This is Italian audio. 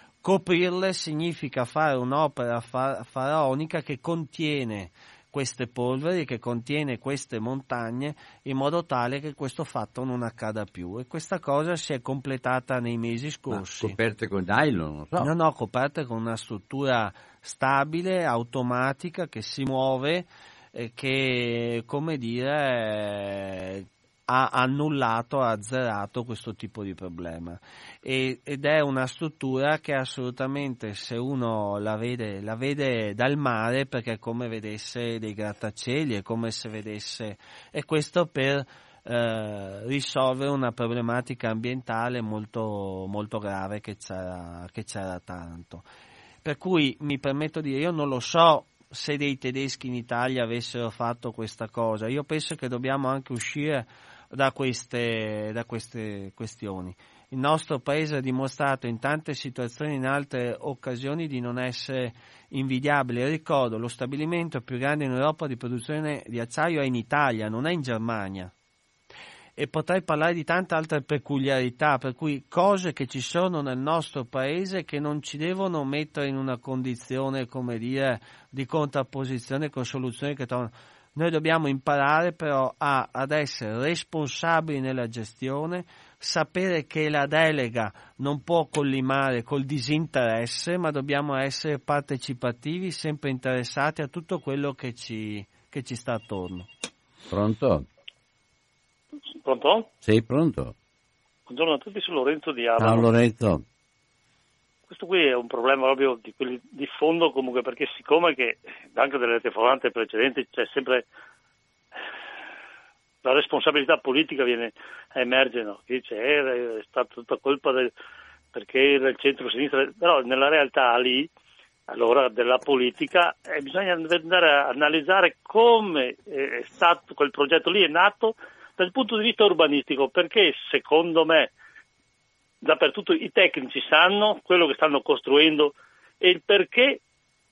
Coprirle significa fare un'opera faraonica che contiene queste polveri, che contiene queste montagne, in modo tale che questo fatto non accada più. E questa cosa si è completata nei mesi scorsi. Ma coperte con nylon, so. No, no, coperte con una struttura stabile, automatica, che si muove e che, come dire, ha annullato, ha azzerato questo tipo di problema. E, ed è una struttura che assolutamente, se uno la vede, la vede dal mare, perché è come vedesse dei grattacieli, è come se vedesse... E questo per eh, risolvere una problematica ambientale molto, molto grave che c'era, che c'era tanto. Per cui mi permetto di dire, io non lo so se dei tedeschi in Italia avessero fatto questa cosa, io penso che dobbiamo anche uscire da queste, da queste questioni. Il nostro Paese ha dimostrato in tante situazioni, in altre occasioni, di non essere invidiabile. Ricordo, lo stabilimento più grande in Europa di produzione di acciaio è in Italia, non è in Germania. E potrei parlare di tante altre peculiarità, per cui cose che ci sono nel nostro paese che non ci devono mettere in una condizione, come dire, di contrapposizione con soluzioni che trovano noi dobbiamo imparare però a, ad essere responsabili nella gestione, sapere che la delega non può collimare col disinteresse, ma dobbiamo essere partecipativi, sempre interessati a tutto quello che ci, che ci sta attorno. Pronto? Pronto? Sei pronto? Buongiorno a tutti, sono Lorenzo di. Ciao Lorenzo questo qui è un problema proprio di, quelli di fondo comunque perché siccome che anche delle telefonate precedenti c'è sempre la responsabilità politica viene a emergere, no? Chi dice eh, è stata tutta colpa del, perché era il centro-sinistra, però nella realtà lì allora della politica eh, bisogna andare a analizzare come è stato quel progetto lì è nato dal punto di vista urbanistico perché secondo me dappertutto i tecnici sanno quello che stanno costruendo e il perché